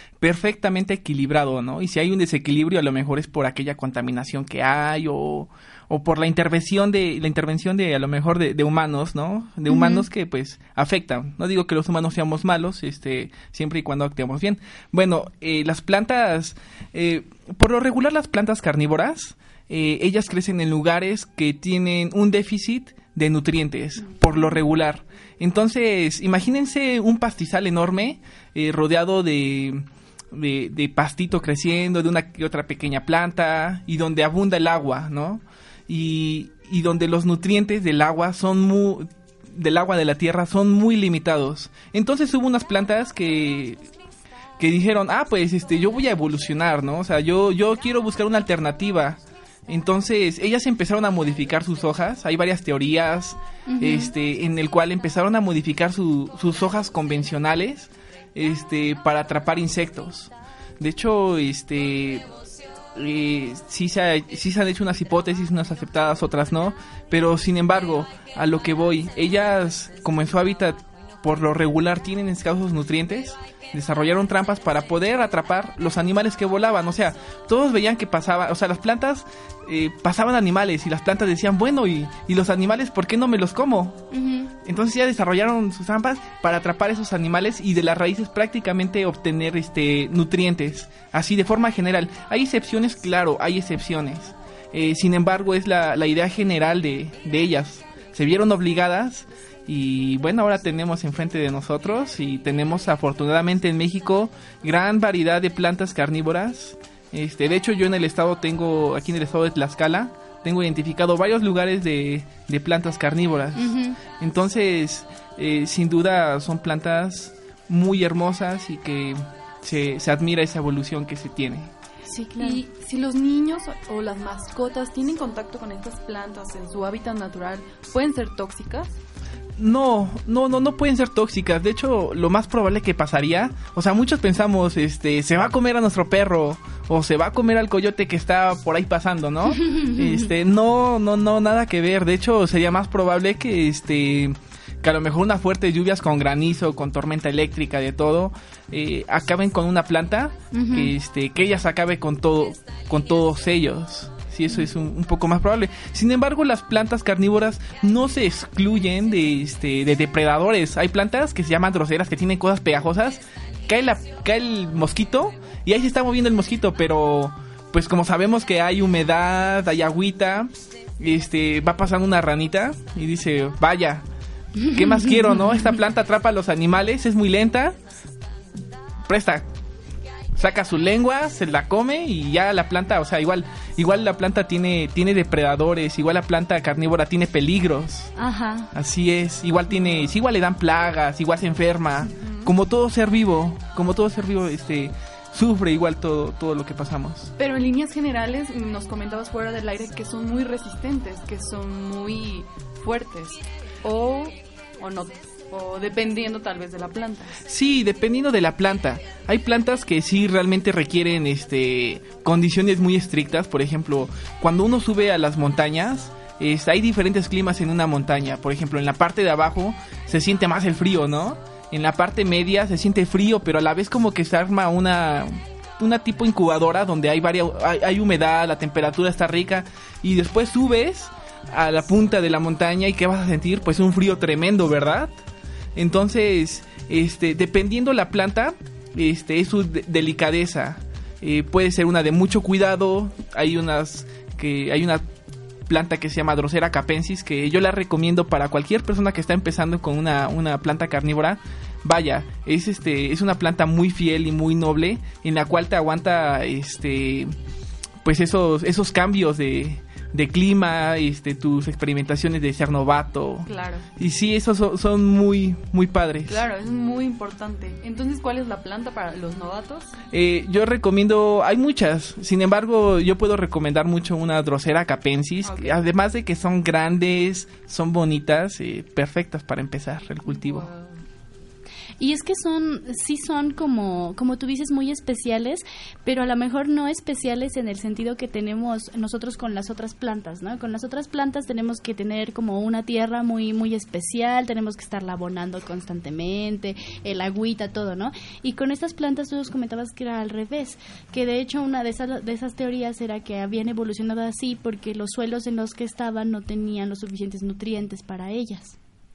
perfectamente equilibrado, ¿no? Y si hay un desequilibrio, a lo mejor es por aquella contaminación que hay o, o por la intervención de la intervención de a lo mejor de, humanos, ¿no? De humanos que pues afectan. No digo que los humanos seamos malos, este, siempre y cuando actuemos bien. Bueno, eh, las plantas, eh, por lo regular las plantas carnívoras, eh, ellas crecen en lugares que tienen un déficit de nutrientes, por lo regular. Entonces, imagínense un pastizal enorme rodeado de de, pastito creciendo, de una y otra pequeña planta, y donde abunda el agua, ¿no? Y, y donde los nutrientes del agua son muy, del agua de la tierra son muy limitados. Entonces hubo unas plantas que que dijeron, "Ah, pues este yo voy a evolucionar, ¿no? O sea, yo yo quiero buscar una alternativa." Entonces, ellas empezaron a modificar sus hojas. Hay varias teorías este en el cual empezaron a modificar sus hojas convencionales este, para atrapar insectos. De hecho, este, eh, sí, se sí se han hecho unas hipótesis, unas aceptadas, otras no, pero sin embargo, a lo que voy, ellas, como en su hábitat por lo regular tienen escasos nutrientes, desarrollaron trampas para poder atrapar los animales que volaban. O sea, todos veían que pasaba, o sea, las plantas eh, pasaban animales y las plantas decían, bueno, y, y, los animales, ¿por qué no me los como? Entonces ya desarrollaron sus trampas para atrapar esos animales y de las raíces prácticamente obtener este nutrientes. Así de forma general. Hay excepciones, claro, hay excepciones. Eh, sin embargo, es la, la idea general de, de ellas. Se vieron obligadas y bueno, ahora tenemos enfrente de nosotros y tenemos afortunadamente en México gran variedad de plantas carnívoras. Este, de hecho, yo en el estado tengo, aquí en el estado de Tlaxcala, tengo identificado varios lugares de, plantas carnívoras. Entonces, eh, sin duda son plantas muy hermosas y que se, se admira esa evolución que se tiene. Sí, claro. Y si los niños o las mascotas tienen contacto con estas plantas en su hábitat natural, ¿pueden ser tóxicas? No, no, no, no pueden ser tóxicas. De hecho, lo más probable que pasaría, o sea, muchos pensamos, este, se va a comer a nuestro perro o se va a comer al coyote que está por ahí pasando, ¿no? Este, no, no, no, nada que ver. De hecho, sería más probable que, este, que a lo mejor unas fuertes lluvias con granizo, con tormenta eléctrica, de todo, eh, acaben con una planta, que, este, que ellas acabe con todo, con todos ellos y eso es un, poco más probable. Sin embargo, las plantas carnívoras no se excluyen de, este, de depredadores. Hay plantas que se llaman groseras, que tienen cosas pegajosas. Cae, la, cae el mosquito y ahí se está moviendo el mosquito, pero pues como sabemos que hay humedad, hay agüita, este, va pasando una ranita y dice, vaya, ¿qué más quiero, no? Esta planta atrapa a los animales, es muy lenta. Presta, saca su lengua, se la come y ya la planta, o sea, igual, igual la planta tiene, tiene depredadores, igual la planta carnívora tiene peligros. Ajá. Así es, igual tiene, igual le dan plagas, igual se enferma, como todo ser vivo, como todo ser vivo, este, sufre igual todo, todo lo que pasamos. Pero en líneas generales nos comentabas fuera del aire que son muy resistentes, que son muy fuertes, o, o no o dependiendo tal vez de la planta. Sí, dependiendo de la planta. Hay plantas que sí realmente requieren este condiciones muy estrictas, por ejemplo, cuando uno sube a las montañas, hay diferentes climas en una montaña. Por ejemplo, en la parte de abajo se siente más el frío, ¿no? En la parte media se siente frío, pero a la vez como que se arma una una tipo incubadora donde hay, varias, hay, humedad, la temperatura está rica y después subes a la punta de la montaña y ¿qué vas a sentir? Pues un frío tremendo, ¿verdad? Entonces, este, dependiendo la planta, este, es su delicadeza. Eh, puede ser una de mucho cuidado, hay unas que hay una planta que se llama Drosera capensis que yo la recomiendo para cualquier persona que está empezando con una, una planta carnívora. Vaya, es este es una planta muy fiel y muy noble en la cual te aguanta este pues esos esos cambios de de clima, este, tus experimentaciones de ser novato. Claro. Y sí, esos son, muy, muy padres. Claro, es muy importante. Entonces, ¿cuál es la planta para los novatos? Eh, yo recomiendo, hay muchas. Sin embargo, yo puedo recomendar mucho una Drosera capensis. Además de que son grandes, son bonitas, eh, perfectas para empezar el cultivo. Y es que son, sí son como, como tú dices, muy especiales, pero a lo mejor no especiales en el sentido que tenemos nosotros con las otras plantas, ¿no? Con las otras plantas tenemos que tener como una tierra muy, muy especial, tenemos que estarla abonando constantemente, el agüita, todo, ¿no? Y con estas plantas tú nos comentabas que era al revés, que de hecho una de esas, de esas teorías era que habían evolucionado así porque los suelos en los que estaban no tenían los suficientes nutrientes para ellas.